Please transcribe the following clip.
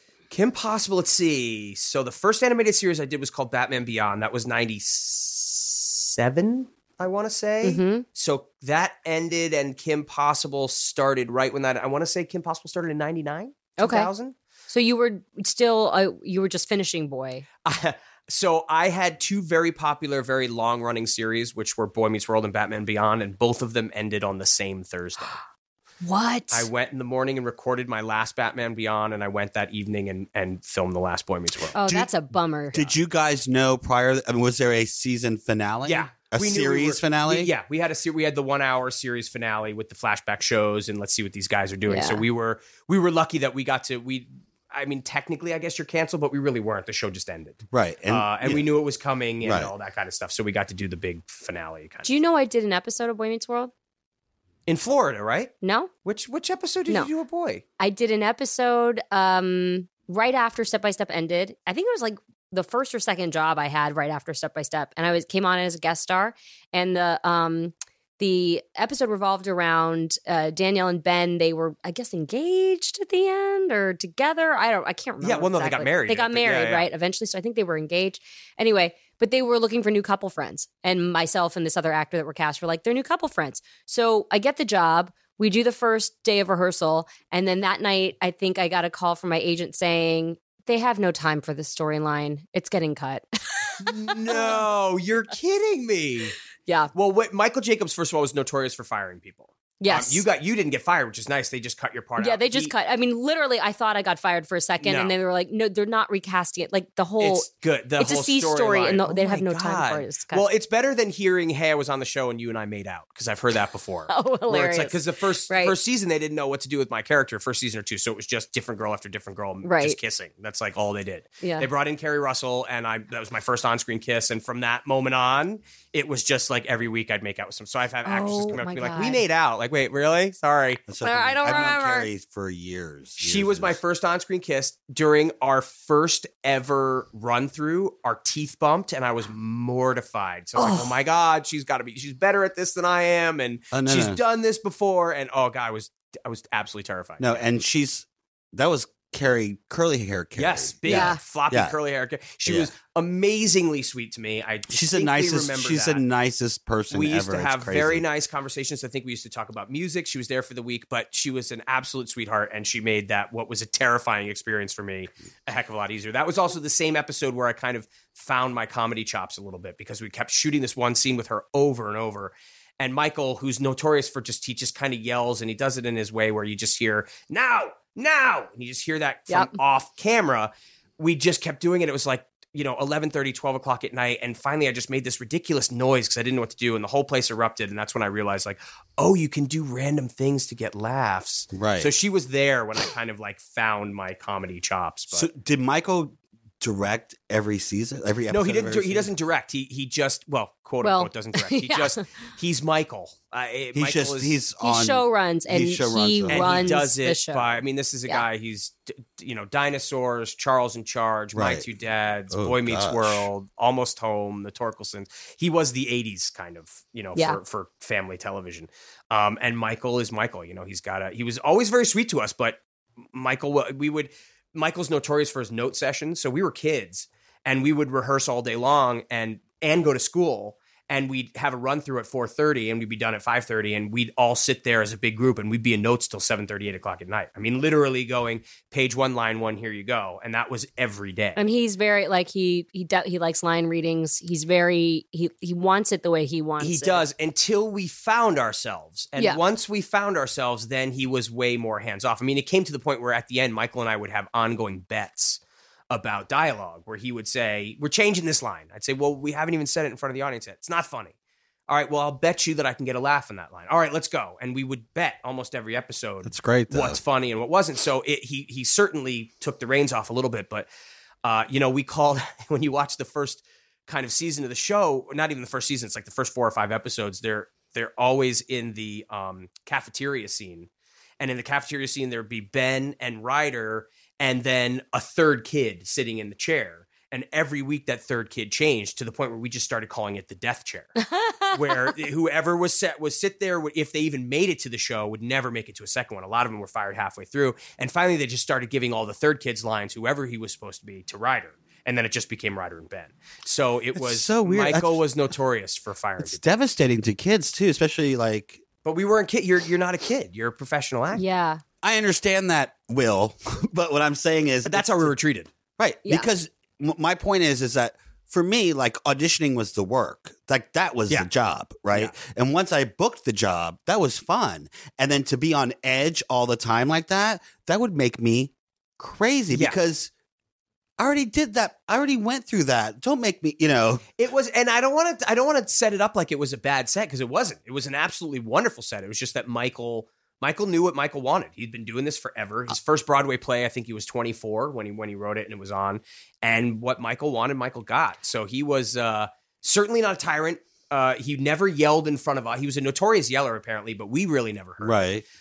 Kim Possible. Let's see. So the first animated series I did was called Batman Beyond. That was ninety seven. I want to say. hmm So that ended, and Kim Possible started right when that. I want to say Kim Possible started in ninety nine. Okay. 2000? So you were still uh, you were just finishing boy. so I had two very popular, very long running series, which were Boy Meets World and Batman Beyond, and both of them ended on the same Thursday. What? I went in the morning and recorded my last Batman Beyond, and I went that evening and, and filmed the last Boy Meets World. oh, Did- that's a bummer. did you guys know prior? I mean, was there a season finale? yeah. a we knew we series were- finale. we- yeah, we had a se- we had the one hour series finale with the flashback shows, and let's see what these guys are doing. So Yeah. we were we were lucky that we got to we. I mean, technically, I guess you're canceled, but we really weren't. The show just ended, Right. and, uh, and yeah. we knew it was coming and Right. all that kind of stuff. So we got to do the big finale kind Do you know I did an episode of Boy Meets World? of in Florida, right? No, Which which episode did No. you do a boy? I did an episode um, right after Step by Step ended. I think it was like the first or second job I had right after Step by Step, and I was came on as a guest star. And the um, the episode revolved around uh, Danielle and Ben. They were, I guess, engaged at the end or together. I don't. I can't remember. Yeah, well, no, they got exactly. married They at got the- yeah, married, yeah. right? Eventually, so I think they were engaged. Anyway, but they were looking for new couple friends, and myself and this other actor that were cast were like, they're new couple friends. So I get the job. We do the first day of rehearsal. And then that night, I think I got a call from my agent saying, they have no time for this storyline. It's getting cut. no, you're kidding me. yeah. Well, what, Michael Jacobs, first of all, was notorious for firing people. Um, Yes. you got you didn't get fired, which is nice. They just cut your part. Yeah, out. they just He- cut. I mean, literally, I thought I got fired for a second, and No. then they were like, "No, they're not recasting it." Like the whole, It's good. The it's a whole C story, and storyline. the, they Oh have my no time for God. it. It's cut. Well, it's better than hearing, "Hey, I was on the show and you and I made out," because I've heard that before. oh, Where hilarious! it's like because the first Right. first season they didn't know what to do with my character first season or two, so it was just different girl after different girl, Right. just kissing. That's like all they did. yeah, They brought in Carrie Russell, and I that was my first on screen kiss. And from that moment on, it was just like every week I'd make out with some. So I've had actresses Oh come up my to me like, God. "We made out." Like, wait, really? Sorry. That's Claire, I don't I've remember. known Carrie for years. She years was my years. first on screen kiss during our first ever run through. Our teeth bumped, and I was mortified. So I was like, Oh. oh my God, she's got to be, she's better at this than I am. And Oh, no, she's no. done this before. And oh God, I was, I was absolutely terrified. No, and she's that was Carrie curly hair. Carrie. Yes, big Yeah. floppy Yeah. curly hair. She Yeah. was amazingly sweet to me. I she's the distinctly nicest. Remember She's that. the nicest person. we used ever. to It's have crazy. very nice conversations. I think we used to talk about music. She was there for the week, but she was an absolute sweetheart, and she made that what was a terrifying experience for me a heck of a lot easier. That was also the same episode where I kind of found my comedy chops a little bit because we kept shooting this one scene with her over and over. And Michael, who's notorious for just he just kind of yells and he does it in his way where you just hear now, now, and you just hear that from Yep. off camera. We just kept doing it. It was like you know 11:30, 12 o'clock at night, and finally I just made this ridiculous noise because I didn't know what to do, and the whole place erupted. And that's when I realized like, oh, you can do random things to get laughs. Right. So she was there when I kind of like found my comedy chops. But. So did Michael direct every season? Every episode no, he of didn't. every Di- he season? doesn't direct. He he just well, quote Well, unquote, doesn't direct. He yeah. just he's Michael. Uh, it- He's Michael just is- he's he on. show runs and he he, showruns it. and runs he does the it show. by. I mean, this is a Yeah. guy. He's d- d- you know dinosaurs, Charles in Charge, Right. My Two Dads, Oh, Boy Meets gosh. World, Almost Home, The Torkelsons. He was the '80s kind of you know Yeah. for, for family television. Um, and Michael is Michael. You know, he's got a. He was always very sweet to us, but Michael, wa- we would. Michael's notorious for his note sessions, so we were kids and we would rehearse all day long and and go to school and we'd have a run through at 4.30 and we'd be done at 5.30 and we'd all sit there as a big group and we'd be in notes till 7.30 8 o'clock at night i mean literally going page one line one here you go and that was every day and he's very like he he de- he likes line readings. He's very he he wants it the way he wants. he it. does until we found ourselves and Yeah. once we found ourselves then he was way more hands off i mean it came to the point where at the end michael and i would have ongoing bets about dialogue where he would say we're changing this line i'd say well we haven't even said it in front of the audience yet it's not funny all right well i'll bet you that i can get a laugh on that line all right let's go and we would bet almost every episode That's great. Though. what's funny and what wasn't. So it, he he certainly took the reins off a little bit, but uh, you know, we called when you watch the first kind of season of the show, not even the first season, it's like the first four or five episodes, they're they're always in the um, cafeteria scene. And in the cafeteria scene, there'd be Ben and Ryder, and then a third kid sitting in the chair. And every week that third kid changed to the point where we just started calling it the death chair where whoever was set was sit there would- if they even made it to the show would never make it to a second one a lot of them were fired halfway through and finally they just started giving all the third kids lines whoever he was supposed to be to ryder and then it just became ryder and ben so it It's was so weird. michael That's- was notorious for firing It's people. devastating to kids too, especially like but we weren't kid you're, you're not a kid you're a professional actor Yeah, I understand that will, but what I'm saying is but that's how we were treated right Yeah. because m- my point is is that for me like auditioning was the work like that was Yeah. the job right and once i booked the job that was fun and then to be on edge all the time like that that would make me crazy Yeah. because i already did that i already went through that don't make me you know It was, and I don't want to. I don't want to set it up like it was a bad set because it wasn't. It was an absolutely wonderful set. It was just that Michael Michael knew what Michael wanted. He'd been doing this forever. His first Broadway play, I think he was 24 when he when he wrote it and it was on. And what Michael wanted, Michael got. So he was uh, certainly not a tyrant. Uh, he never yelled in front of us. He was a notorious yeller apparently, but we really never heard. Right.